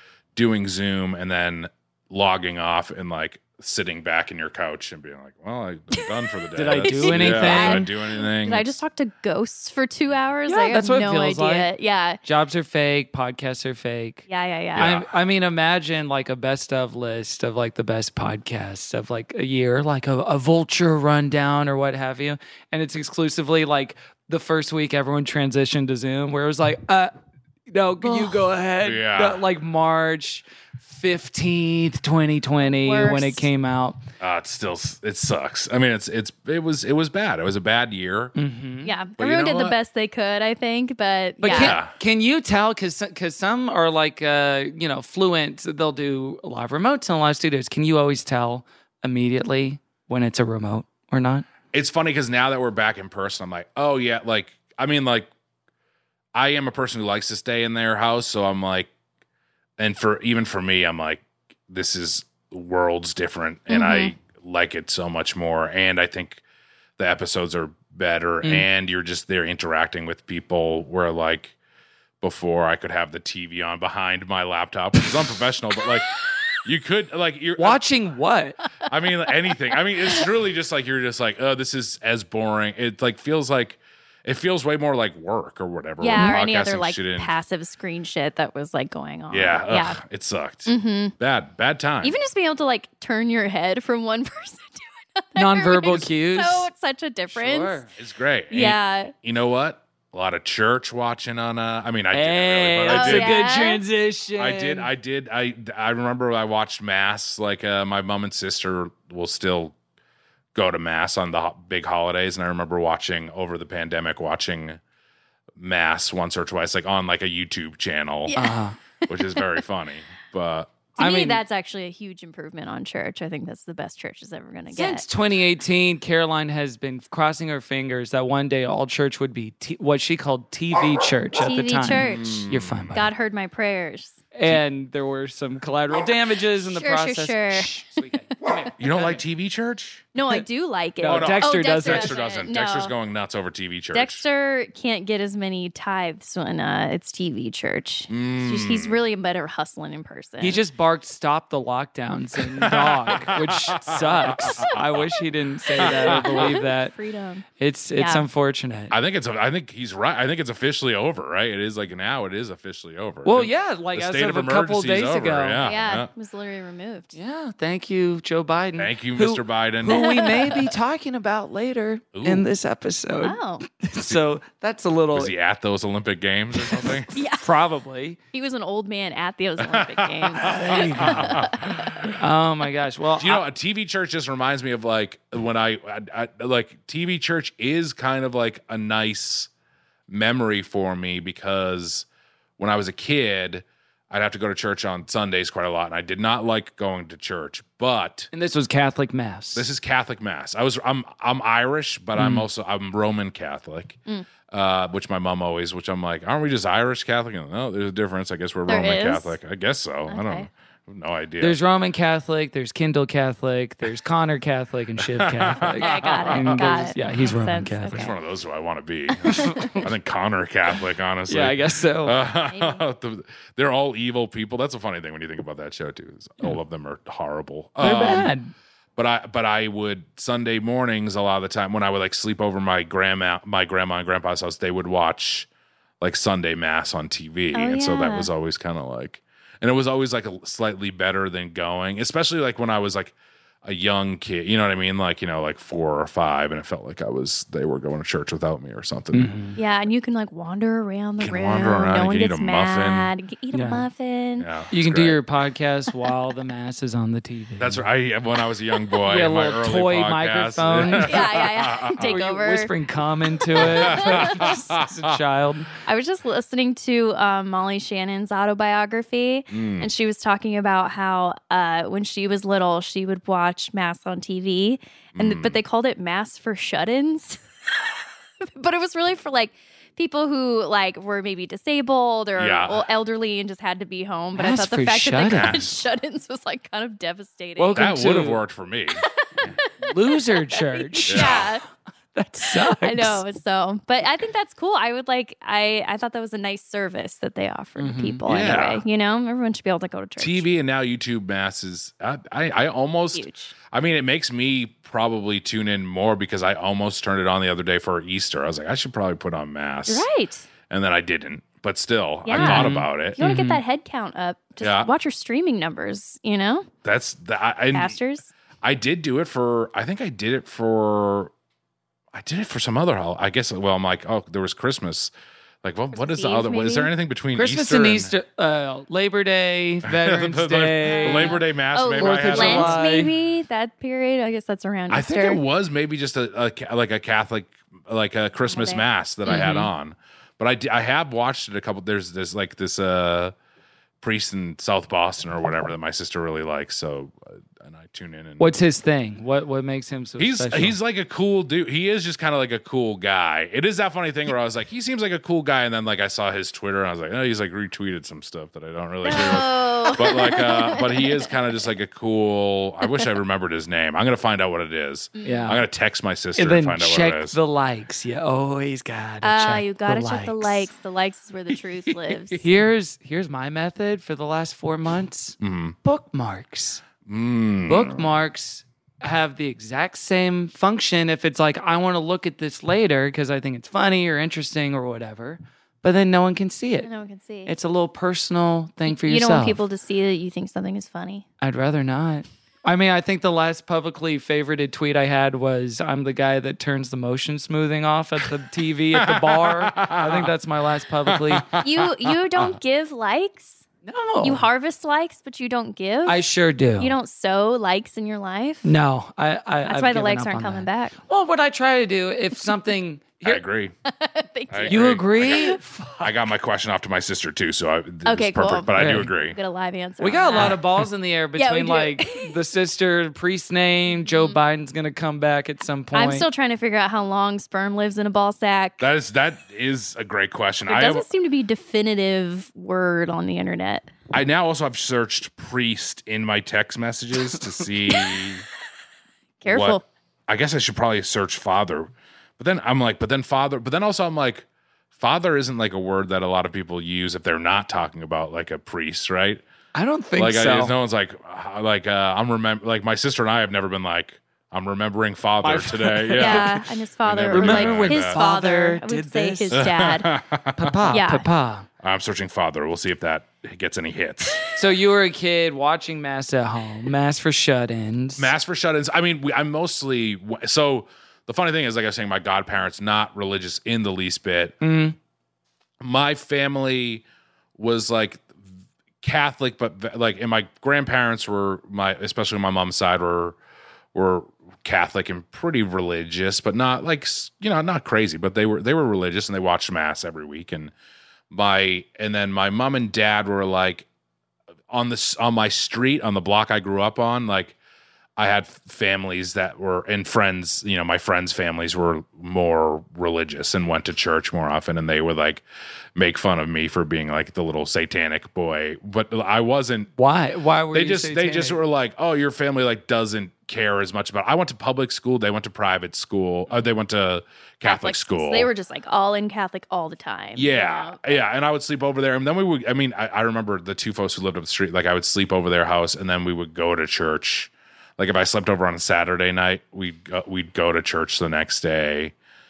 doing Zoom and then logging off and like sitting back in your couch and being like, well, I, am done for the day. Did I That's- do yeah, did I anything? do anything? Did I just talk to ghosts for two hours? Yeah, Like, that's I what have it no feels idea. like. Yeah, Jobs are fake, podcasts are fake. yeah, yeah, yeah. Yeah. I'm- I, mean, imagine like a best of list of like the best podcasts of like a year, like a, a vulture rundown or what have you. And it's exclusively like the first week everyone transitioned to Zoom, where it was like, uh, no, can you go ahead? Yeah. No, like March 15th, 2020, when it Worst. came out. Uh, it still s- it sucks. I mean, it's it's it was it was bad. It was a bad year. yeah. you Everyone know did the what? best they could, I think, but, But yeah. Yeah. can, can you tell? Because because some are like uh, you know fluent. They'll do live remotes and live studios. Can you always tell immediately when it's a remote or not? It's funny because now that we're back in person, I'm like, oh yeah, like I mean, like, I am a person who likes to stay in their house, so I'm like, and for even for me, I'm like, this is worlds different, and I like it so much more. And I think the episodes are better, and you're just there interacting with people where like before I could have the TV on behind my laptop, which is unprofessional, but like. You could like you're Watching what? I mean, anything. I mean, it's really just like you're just like, oh, this is as boring. It like feels like it feels way more like work or whatever. yeah, when or any other podcasting like shit in- passive screen shit that was like going on. Yeah, ugh, yeah. Mm. it sucked. Mm-hmm. Bad, bad time. Even just being able to like turn your head from one person to another. Nonverbal makes cues. So such a difference. Sure. it's great. And Yeah. you know what? A lot of church watching on. Uh, I mean, I Hey, didn't really, but Oh, I that's did. a good yeah? transition. I did. I did. I I remember I watched mass. Like uh, my mom and sister will still go to mass on the ho- big holidays, and I remember watching over the pandemic watching mass once or twice, like on like a YouTube channel, Yeah. Uh, which is very funny. But To I me, mean- that's actually a huge improvement on church. I think that's the best church is ever going to get. Since 2018, Caroline has been crossing her fingers that one day all church would be t- what she called TV church at the TV time. church. You're fine. buddy. God heard my prayers. And there were some collateral damages in the Sure, sure, process. sure. Shh, sweet guy. Come here. you don't like TV church? Oh, No, I do like it. Oh, No, Dexter doesn't. Dexter doesn't. No. Dexter's going nuts over TV church. Dexter can't get as many tithes when uh, it's TV church. He's- Mm. He's really better hustling in person. He just barked, stop the lockdowns and dog, which sucks. I wish he didn't say that or believe that. freedom. It's it's Yeah. unfortunate. I think it's. I think he's right. I think it's officially over. Right? It is like now. It is officially over. well, The- yeah, like the as state of, of, a couple emergency is days over. ago. Yeah, Yeah, yeah. it was literally removed. Yeah, thank you, Joe Biden. Thank you, Who- Mr. Biden. Who we may be talking about later in Ooh. this episode. Oh, So that's a little Was he at those Olympic Games or something? yeah. probably. He was an old man at those Olympic Games. Oh my gosh. Well, Do you know, a TV church just reminds me of like when I, I, I like TV church is kind of like a nice memory for me because when I was a kid, I'd have to go to church on Sundays quite a lot, and I did not like going to church. But and this was Catholic mass. this is Catholic mass. I was I'm I'm Irish, but Mm. I'm also I'm Roman Catholic, uh, which my mom always. Which I'm like, aren't we just Irish Catholic? And, no, there's a difference. I guess we're There Roman is? Catholic. I guess so. I don't. know. I Okay. have no idea. There's Roman Catholic, there's Kindle Catholic, there's Connor Catholic, and Shiv Catholic. Yeah, I got it, And got there's- it. Yeah, he's Makes Roman sense, Catholic. Which okay. one of those do I want to be? I think Connor Catholic, honestly. Yeah, I guess so. Uh, the- they're all evil people. That's a funny thing when you think about that show too. is Hmm. All of them are horrible. They're Um, bad. But I but I would Sunday mornings a lot of the time when I would like sleep over my grandma my grandma and grandpa's house, they would watch like Sunday mass on TV. Oh, and so that yeah. was always kind of like and it was always like a slightly better than going, especially like when I was like a young kid, you know what I mean? Like, you know, like four or five, and it felt like I was they were going to church without me or something. yeah, and you can like wander around the You can room. wander around, no you one can eat gets a muffin. mad. You can Eat Yeah. a muffin. Yeah, You it's can great. do your podcast while the mass is on the TV. That's right. I, when I was a young boy, Yeah, in my little early Uh-huh. toy podcasts. microphone. Yeah, yeah, yeah. Take Were you over. Whispering cum into it just as a child. I was just listening to um, Molly Shannon's autobiography, and she was talking about how uh, when she was little, she would watch mass on TV, and but they called it mass for shut-ins. but it was really for like people who like were maybe disabled or Yeah. well, elderly and just had to be home. But Mass I thought for the fact that they called it shut-ins. shut-ins was like kind of devastating. Welcome that to would have worked for me. Loser Church. yeah. That sucks. I know. So, but I think that's cool. I would like. I I thought that was a nice service that they offer to people. Mm-hmm. Yeah. Anyway, you know, everyone should be able to go to church. TV and now YouTube mass is. I, I, I almost. Huge. I mean, it makes me probably tune in more because I almost turned it on the other day for Easter. I was like, I should probably put on mass, You're right. and then I didn't. But still, I Yeah. thought about it. If you want to get that head count up, just Mm-hmm. Yeah. watch your streaming numbers. You know, That's the. I, and pastors. I did do it for. I think I did it for. I did it for some other. hol- I guess. Well, I'm like, oh, there was Christmas. Like, what? what is the Christmas Eve, other? What, is there maybe? anything between Christmas Easter and Easter, uh, Labor Day, Veterans The- the- Day. the Labor Day mass. oh, maybe Fourth I of had July. some- Lent, maybe that period. I guess that's around I Easter. think it was maybe just a, a ca- like a Catholic like a Christmas Holiday. Mm-hmm. mass that I had on, but I d- I have watched it a couple. There's this like this uh priest in South Boston or whatever that my sister really likes. So uh, and I tune in and What's his thing? What what makes him so He's special? he's like a cool dude. He is just kind of like a cool guy. It is that funny thing where I was like, he seems like a cool guy, and then like I saw his Twitter and I was like, oh, he's like retweeted some stuff that I don't really. Oh. Hear. But like, uh, but he is kind of just like a cool. I wish I remembered his name. I'm gonna find out what it is. Yeah. I'm gonna text my sister and and, then find out check what it is. the likes. You always gotta Ah, check you gotta check the likes. The likes is where the truth lives. Here's here's my method for the last four months. Bookmarks. Mm. Bookmarks have the exact same function if it's like I want to look at this later because I think it's funny or interesting or whatever. But then no one can see it. No one can see. It's a little personal thing for you yourself. don't want people to see that you think something is funny. I'd rather not. I mean, I think the last publicly favorited tweet I had was I'm the guy that turns the motion smoothing off at the TV at the bar. I think that's my last publicly. You you don't give likes. No. Oh. You harvest likes, but you don't give. I sure do. you don't sow likes in your life. Oh. No, I. I That's I've why the given likes up aren't on coming that. back. Well, what I try to do if something. I agree. Thank I you. You I agree? got, I got my question off to my sister too, so I, it Okay, was perfect. cool. But I do Yeah. agree. Get a live answer. We on got a lot that. of balls in the air Yeah, we between do. Mm-hmm. like the sister priest name. Joe Biden's gonna come back at some point. I'm still trying to figure out how long sperm lives in a ball sack. That is that is a great question. there I doesn't have, seem to be definitive word on the internet. I now also have searched priest in my text messages to see. Careful. what- I guess I should probably search father. But then I'm like, but then father, but then also I'm like, father isn't like a word that a lot of people use if they're not talking about like a priest, right? I don't think like, so. I, no one's like, uh, like, uh, I'm remember, like, my sister and I have never been like, I'm remembering father today. Yeah. Yeah, and his father, never or like remember when his that- father. Father I did would say this? his dad. Papa, Yeah. papa. I'm searching father. We'll see if that gets any hits. So you were a kid watching mass at home, mass for shut-ins. Mass for shut-ins. I mean, we, I'm mostly so. The funny thing is, like I was saying, my godparents not religious in the least bit. Mm-hmm. My family was like Catholic, but ve- like, and my grandparents were my, especially my mom's side were were Catholic and pretty religious, but not like s- you know not crazy, but they were they were religious and they watched mass every week and my and then my mom and dad were like on this on my street on the block I grew up on like I had families that were and friends you know my friends families were more religious and went to church more often and they would like make fun of me for being like the little satanic boy but I wasn't Why? Why were they you just they just satanic? were like oh your family like doesn't care as much about I went to public school they went to private school uh, they went to Catholic, school So they were just like all in Catholic all the time. yeah, yeah, and I would sleep over there, and then we would. I mean, I, I remember the two folks who lived up the street. Like I would sleep over their house, and then we would go to church. Like if I slept over on a Saturday night, we'd go, we'd go to church the next day.